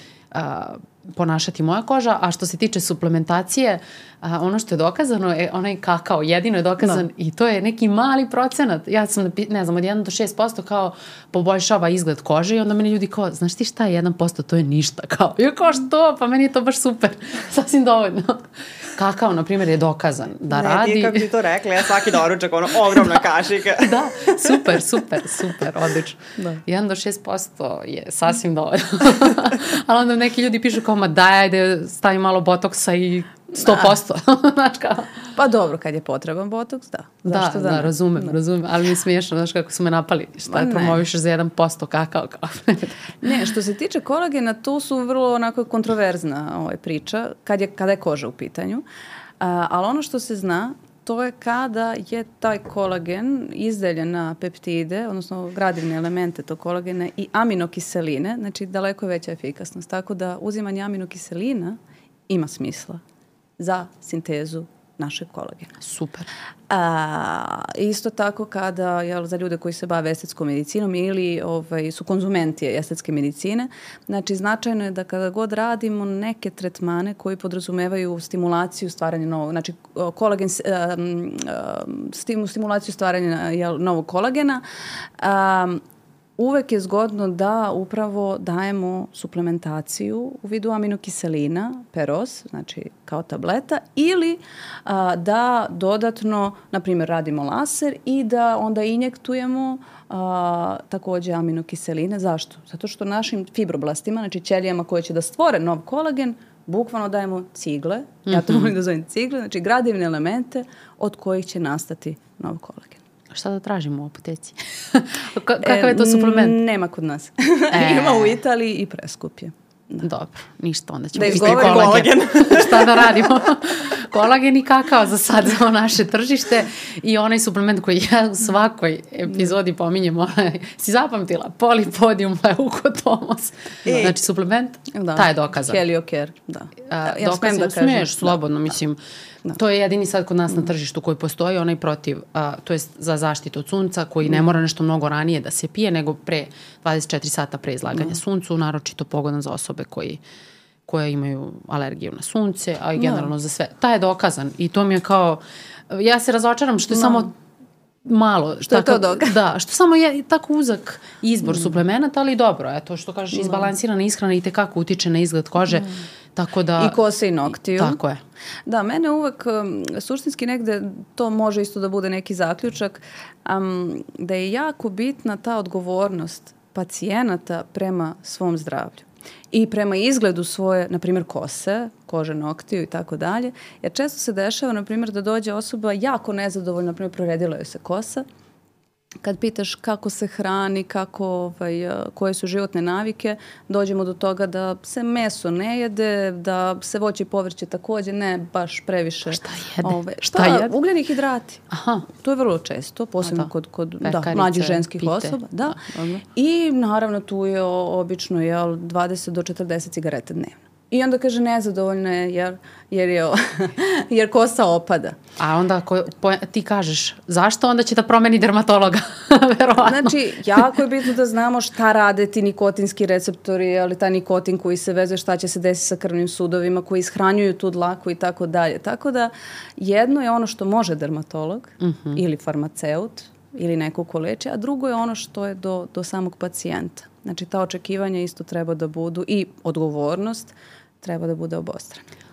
a, ponašati moja koža, a što se tiče suplementacije, a, ono što je dokazano je onaj kakao, jedino je dokazan da. i to je neki mali procenat. Ja sam, ne znam, od 1 do 6% kao poboljšava izgled kože i onda meni ljudi kao, znaš ti šta je 1%, to je ništa, kao, ja kao što, pa meni je to baš super, sasvim dovoljno kakao, na primjer, je dokazan da ne, radi. Ne, ti kako ti to rekla, ja svaki doručak, ono, ogromna kašika. da, super, super, super, odlično. Da. 1 do 6% je sasvim dovoljno. Ali onda neki ljudi pišu kao, ma daj, ajde, stavi malo botoksa i 100%. Da. znaš kao. Pa dobro, kad je potreban botoks, da. Zašto da, da, da, razumem, da. razumem, ali mi smiješno, znaš kako su me napali, šta je promovišeš za 1% kakao kao. ne, što se tiče kolagena, tu su vrlo onako kontroverzna ovaj, priča, kad je, kada je koža u pitanju. A, ali ono što se zna, to je kada je taj kolagen izdeljen na peptide, odnosno gradivne elemente tog kolagena i aminokiseline, znači daleko je veća efikasnost. Tako da uzimanje aminokiselina ima smisla za sintezu našeg kolagena. Super. A, isto tako kada, jel, za ljude koji se bave estetskom medicinom ili ovaj, su konzumenti estetske medicine, znači značajno je da kada god radimo neke tretmane koji podrazumevaju stimulaciju stvaranja novog, znači kolagen, um, stimulaciju stvaranja jel, novog kolagena, um, uvek je zgodno da upravo dajemo suplementaciju u vidu aminokiselina, peros, znači kao tableta, ili a, da dodatno, na primjer, radimo laser i da onda injektujemo a, takođe aminokiseline. Zašto? Zato što našim fibroblastima, znači ćelijama koje će da stvore nov kolagen, bukvalno dajemo cigle, ja to mhm. volim da zovem cigle, znači gradivne elemente od kojih će nastati nov kolagen. Šta da tražimo u apoteci? Kakav je to suplement? Nema kod nas. E. Ima u Italiji i preskup je. Da. Dobro, ništa, onda ćemo da kolagen. kolagen. Šta da radimo? kolagen i kakao za sad za naše tržište i onaj suplement koji ja u svakoj epizodi pominjem, onaj, si zapamtila, polipodium leukotomos. E. Znači, suplement, da. taj je dokazan. Heliocare, da. A, ja dokazan, da kažem. Smiješ, slobodno, da. mislim. Da. To je jedini sad kod nas na tržištu koji postoji, onaj protiv, a, to je za zaštitu od sunca, koji ne mora nešto mnogo ranije da se pije, nego pre 24 sata pre izlaganja da. suncu, naročito pogodan za osobe koji koje imaju alergiju na sunce, a i generalno no. za sve. Ta je dokazan i to mi je kao, ja se razočaram što je no. samo malo. Što tako, je to dokaz? Da, što samo je tako uzak izbor mm. suplemenata, ali dobro, eto što kažeš, izbalansirana ishrana i tekako utiče na izgled kože. Mm Tako da, I kose i noktiju. Tako je. Da, mene uvek um, suštinski negde to može isto da bude neki zaključak um, da je jako bitna ta odgovornost pacijenata prema svom zdravlju. i prema izgledu svoje, na primjer, kose, kože noktiju i tako dalje, jer često se dešava, na primjer, da dođe osoba jako nezadovoljna, na primjer, proredila joj se kosa, kad pitaš kako se hrani, kako, ovaj, koje su životne navike, dođemo do toga da se meso ne jede, da se voće i povrće takođe ne baš previše. Šta jede? Ove, ovaj, šta, šta jede? Ugljeni hidrati. Aha. To je vrlo često, posebno da. kod, kod da, mlađih ženskih pite. osoba. Da. da I naravno tu je obično jel, 20 do 40 cigarete dnevno. I onda kaže nezadovoljna je jer, jer, je, jer kosa opada. A onda ko, po, ti kažeš zašto onda će da promeni dermatologa? Verovatno. Znači, jako je bitno da znamo šta rade ti nikotinski receptori, ali ta nikotin koji se veze, šta će se desiti sa krvnim sudovima, koji ishranjuju tu dlaku i tako dalje. Tako da jedno je ono što može dermatolog uh mhm. -huh. ili farmaceut ili neko ko leče, a drugo je ono što je do, do samog pacijenta. Znači, ta očekivanja isto treba da budu i odgovornost treba da bude obostrana.